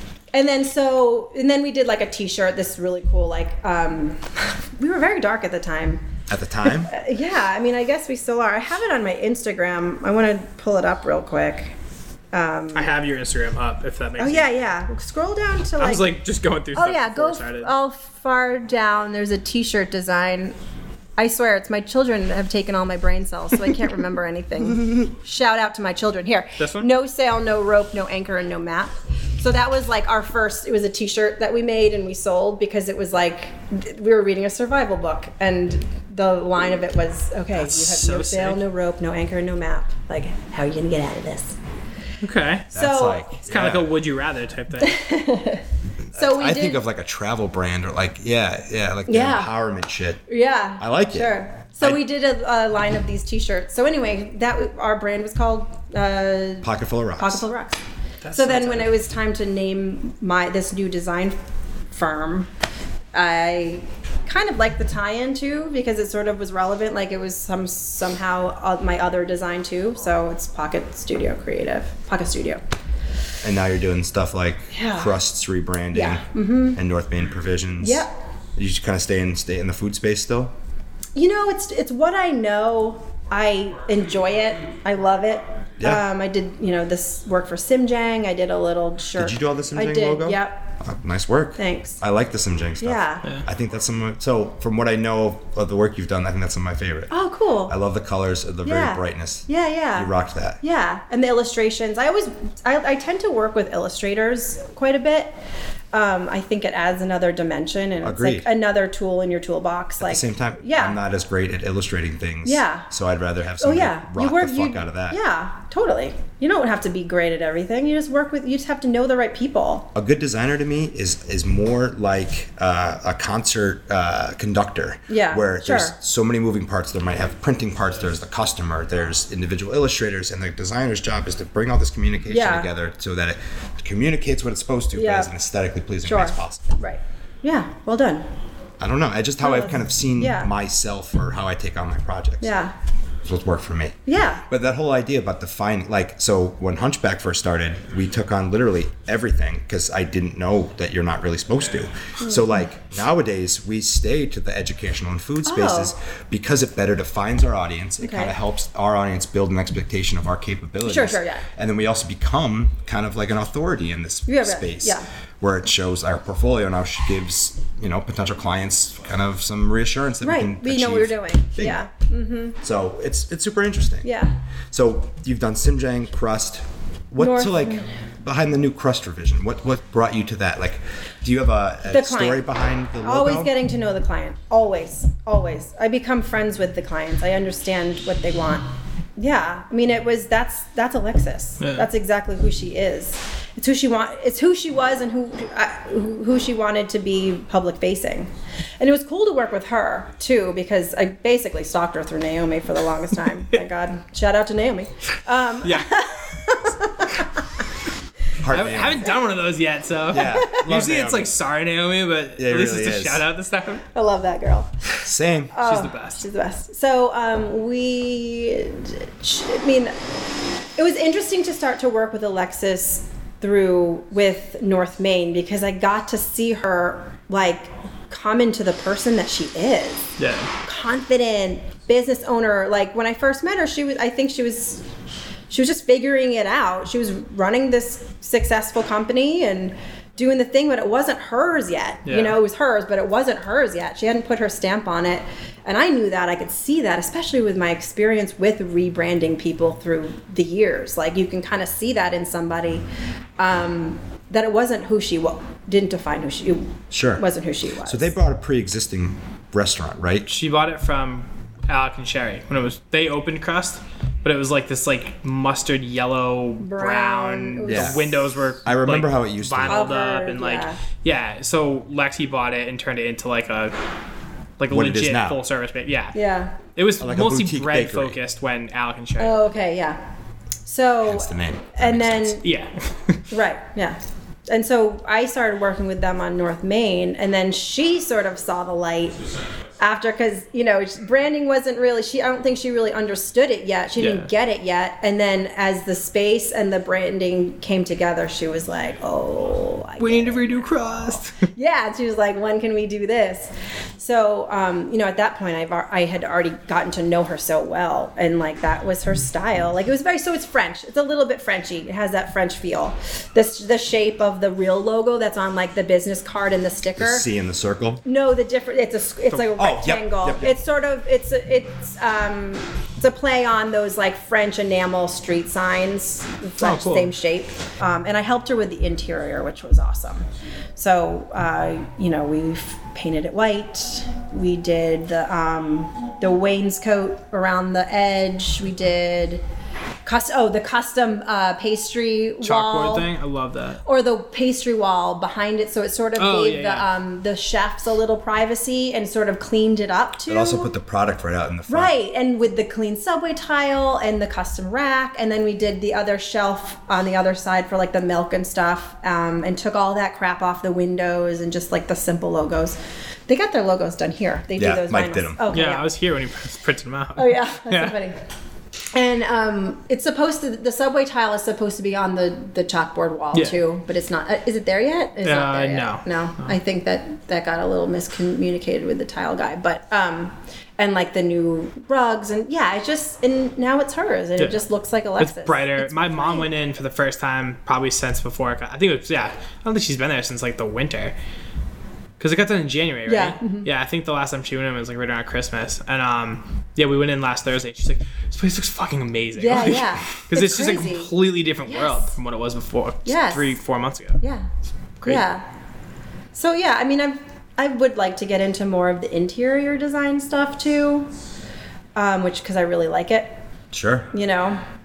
And then so and then we did like a t-shirt, this really cool like um we were very dark at the time. At the time, Yeah, I mean, I guess we still are. I have it on my Instagram. I want to pull it up real quick. I have your Instagram up if that makes Oh yeah, yeah. Scroll down to like I was like just going through Oh stuff. yeah, before go I started. f- all far down. There's a T-shirt design. I swear, it's my children have taken all my brain cells, so I can't remember anything. Shout out to my children here. This one? No sail, no rope, no anchor, and no map. So that was like our first. It was a T-shirt that we made and we sold because it was like th- we were reading a survival book, and the line of it was, "Okay, you have so no sail, sick. no rope, no anchor, and no map. Like, how are you gonna get out of this?" Okay. that's so, like It's kind of like a would you rather type thing. so we I did. think of like a travel brand or like yeah, yeah, like the Yeah. empowerment shit. Yeah. I like it. Sure. So I- we did a, a line of these T-shirts. So anyway, that w- our brand was called uh, Pocket full of rocks. Pocketful Rocks. so then, when it was time to name my this new design firm, I kind of liked the tie-in too because it sort of was relevant. Like it was some somehow uh, my other design too. So it's Pocket Studio Creative, Pocket Studio. And now you're doing stuff like Yeah. crusts rebranding Yeah. Mm-hmm. and North Main Provisions. Yep. You just kind of stay in stay in the food space still. you know it's it's what i know i enjoy it i love it Yeah. um, i did you know this work for simjang i did a little shirt Did you do all the Simjang i did logo? yep Uh, nice work. thanks I like the Simjang stuff. Yeah. Yeah. I think that's some. of my- So from what I know of the work you've done, I think that's some of my favorite. oh cool I love the colors, the Yeah. very brightness. yeah yeah You rocked that. Yeah, and the illustrations. I always, I, I tend to work with illustrators quite a bit. Um, I think it adds another dimension, and Agreed. it's like another tool in your toolbox. like At the same time, yeah, I'm not as great at illustrating things. Yeah. So I'd rather have Oh somebody yeah, rock the fuck out of that. Yeah, totally. You don't have to be great at everything. You just work with. You just have to know the right people. a good designer to me is is more like uh, a concert uh, conductor. Yeah, Where sure. there's so many moving parts. There might have printing parts. There's the customer. There's individual illustrators, and the designer's job is to bring all this communication Yeah. together so that it communicates what it's supposed to, Yeah. but as an aesthetically pleasing Sure. way as possible. Right. Yeah. Well done. I don't know. I just how I've kind of seen yeah. myself or how I take on my projects. Yeah. It's what's worked for me. Yeah. But that whole idea about defining, like, so when Hunchback first started, we took on literally everything because I didn't know that you're not really supposed to. Hmm. So, like, nowadays we stay to the educational and food spaces Oh. because it better defines our audience. It Okay. kind of helps our audience build an expectation of our capabilities. Sure, sure, yeah. And then we also become kind of like an authority in this Yeah, right, space yeah. where it shows our portfolio now gives, you know, potential clients kind of some reassurance that we Right. can We know what we're achieve doing. big. Yeah. So it's it's super interesting. Yeah. So you've done Simjang, Crust. What North- to like behind the new Crust revision? What what brought you to that? Like, do you have a, a The story client. behind the logo? Always getting to know the client. Always. Always. I become friends with the clients. I understand what they want. Yeah. I mean, it was that's that's Alexis. That's exactly who she is. It's who she want. It's who she was and who uh, who who she wanted to be public facing. And it was cool to work with her too because I basically stalked her through Naomi for the longest time. Thank God. Shout out to Naomi. yeah. Hard I name. haven't done one of those yet, so Yeah, love usually it's Naomi. like sorry Naomi, but it at least really it's a is. shout out this time. I love that girl. same. She's the best. She's the best. So um, we, I mean, it was interesting to start to work with Alexis through with North Main because I got to see her like come into the person that she is Yeah. confident business owner. Like when I first met her, she was I think she was she was just figuring it out. She was running this successful company and doing the thing, but it wasn't hers yet. Yeah. You know, it was hers, but it wasn't hers yet. She hadn't put her stamp on it. And I knew that. I could see that, especially with my experience with rebranding people through the years. Like you can kind of see that in somebody. Um, that it wasn't who she was, didn't define who she Sure. wasn't who she was. So they bought a pre-existing restaurant, right? She bought it from Alec and Sherry when it was they opened Crust but it was like this like mustard yellow Brown. brown. It was the Yeah. windows were I remember like, how it used to be. vinyled up Covered, and like yeah. yeah. So Lexi bought it and turned it into like a like a What it is legit now. full service. ba- Yeah. Yeah. It was Like a mostly boutique bread bakery. focused when Alec and Shay. Oh, okay. Yeah. So That's the name. That and makes then sense. yeah. right. Yeah. And so I started working with them on North Main, and then she sort of saw the light after, because you know branding wasn't really. She I don't think she really understood it yet. She Yeah. didn't get it yet. And then as the space and the branding came together, she was like, "Oh, I we need to redo crust. yeah and she was like when can we do this so um, you know at that point I've, al- i had already gotten to know her so well and like that was her style like it was very so it's french it's a little bit frenchy it has that french feel this the shape of the real logo that's on like the business card and the sticker See in the circle. no, the different. It's a. s- It's like a yep, rectangle. yep, yep. It's sort of. It's a, it's um. It's a play on those like French enamel street signs, the French, cool. same shape. Um, and I helped her with the interior, which was awesome. So uh, you know, we painted it white. We did the um, the wainscot around the edge. We did. Cust- oh, the custom uh, pastry Chalkboard wall thing. I love that. or the pastry wall behind it, so it sort of Oh, gave yeah, the yeah. um the chefs a little privacy and sort of cleaned it up too. It also put the product right out in the front. right, and with the clean subway tile and the custom rack, and then we did the other shelf on the other side for like the milk and stuff, um, and took all that crap off the windows and just like the simple logos. They got their logos done here. They Yeah, do those. Mike vinyls. did 'em. Okay, Yeah, I was here when he printed them out. Oh yeah, that's Yeah. so funny. And um, it's supposed to the subway tile is supposed to be on the the chalkboard wall Yeah. too, but it's not. uh, Is it there yet? It's not Uh, there yet. no. no. I think that that got a little miscommunicated with the tile guy, but um, and like the new rugs and yeah, it's just and now it's hers and Yeah. it just looks like It's Alexis. brighter. My mom went in for the first time probably since before. I think it was yeah. I don't think she's been there since like the winter. Cause it got done in January, right? Yeah, mm-hmm. Yeah, I think the last time she went in was like right around Christmas, and um, yeah, we went in last Thursday. She's like, "This place looks fucking amazing." Yeah, yeah. Because It's it's, just crazy. a completely different world Yes. from what it was before. Yes. Three, four months ago. Yeah. Great. Yeah. So yeah, I mean, I I would like to get into more of the interior design stuff too, um, which because I really like it, Sure. you know.